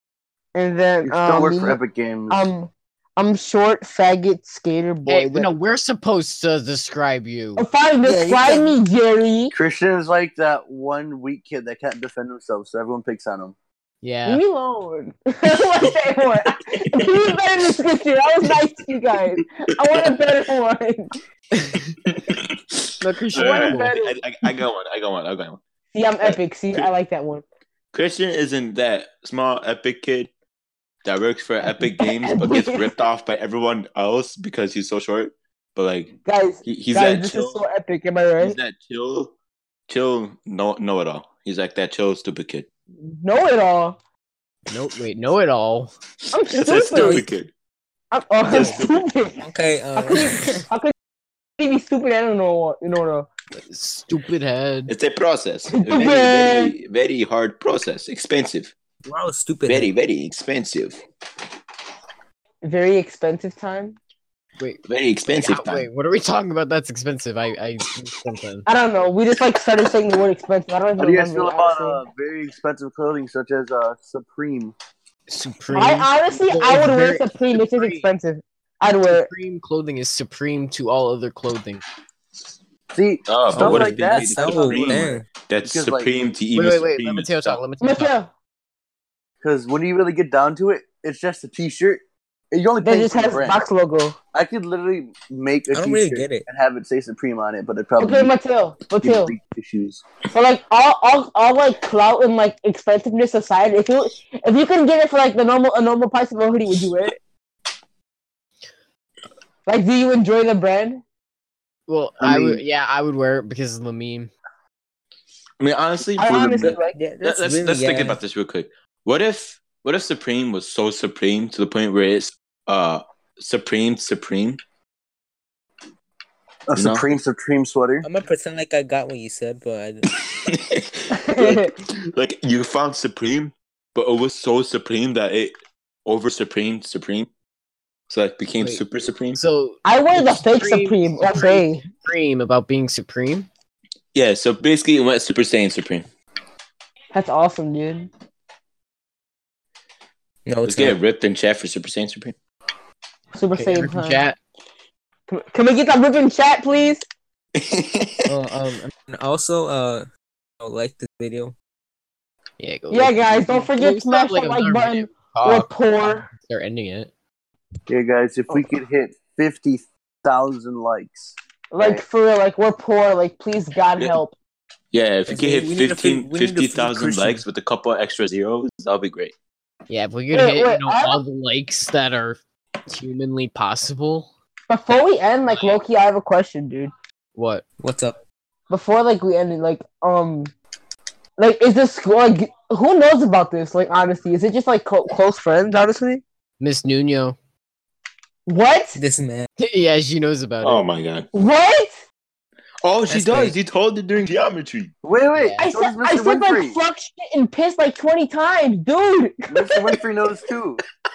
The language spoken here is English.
And then, You still um, work for me- Epic Games. um, I'm short, faggot, skater boy. Hey, that- no, we're supposed to describe you. Oh, Fine, Yeah, you describe can- me, Jerry. Christian is like that one weak kid that can't defend himself, so everyone picks on him. Yeah. Leave me alone. I don't want to say more. Please better description. I was nice to you guys. I want a better one. No, Christian, All wanna right, cool. bet- I, I, I got one. I got one. I got one. See, I'm epic. See, I like that one. Christian isn't that small epic kid that works for Epic Games but gets ripped off by everyone else because he's so short. But like Guys, he, he's guys, that this chill. is so epic. Am I He's right? that chill, chill know know it all. He's like that chill stupid kid. Know it all. No, wait, know it all. I'm That's that stupid. stupid kid. I'm, oh, I'm That's stupid. Okay. How Uh, could, you, how could you be stupid? I don't know what. You know, no. Stupid head. It's a process. A very, Man. very, very hard process. Expensive. wow, stupid. Very, very expensive. Very expensive time. Wait, Very expensive how- time. wait, what are we talking about? That's expensive. I, I something. I don't know. We just like started saying the word expensive. I don't How even do you guys remember. feel what I was about uh, very expensive clothing such as uh, Supreme? saying. Supreme. I honestly, I would wear uh, Very Supreme. It's just Supreme. expensive. I'd wear. it. Supreme clothing is supreme to all other clothing. See, Oh, stuff what if like they that. made it stuff so Oh, like green? that. man. That's Because, like- supreme to Wait, even wait, wait. Let supreme. me tell itself. talk. Let me tell talk. Mateo, Because when you really get down to it, it's just a T-shirt. And You're only that paying just for the has brand. box logo. I could literally make a I don't really T-shirt get it. and have it say Supreme on it, but it probably Okay, Mateo, give Mateo. me issues. But like all, all, all like clout and like expensiveness aside, if you if you can get it for like the normal a normal price of a hoodie, would you wear it? Like, do you enjoy the brand? Well, I I would. mean- Yeah, I would wear it because of the meme. I mean, honestly, I for the- honestly like. Yeah, that's let's let's, really, let's think yeah. about this real quick. What if what if Supreme was so supreme to the point where it's uh supreme supreme? No. A Supreme Supreme sweater. I'm gonna pretend like I got what you said, but I didn't. like, like, you found supreme, but it was so supreme that it over supreme supreme. So it became Wait. super supreme. So I wear the fake Supreme, Supreme all Supreme. day. supreme about being supreme. Yeah, so basically it went Super Saiyan Supreme. That's awesome, dude. No, Let's it's get good. it ripped in chat for Super Saiyan Supreme. Super Okay, Rick Saiyan and time. Chat. Can, can we get that ribbon chat, please? Oh, um, and also, uh, I like this video. Yeah, go Yeah, like- guys, don't forget Please to stop, smash that another like button. minute. We're Talk. poor. They're ending it. Yeah, guys, if we could hit fifty thousand likes, Like for real, like we're poor. Like please, God Yeah. help. yeah, if you Let's can see, hit we need to 15 feed- we need to feed 50,000 Christian. likes with a couple extra zeros, that'll be great. Yeah, if we could Wait, hit you wait, know, I- all the likes that are humanly possible. Before we end, like Loki, I have a question, dude. What? What's up? Before like we ended, like um, like is this school? Like who knows about this? Like honestly, is it just like clo- close friends? Honestly, Miss Nuno. what? This man. yeah, she knows about Oh my god. What? Oh, she That's does. great. You told her during geometry. wait, wait, Yeah. I so said, does I said Mr. like Winfrey. fuck shit and piss like twenty times, dude. Mr. Winfrey knows too.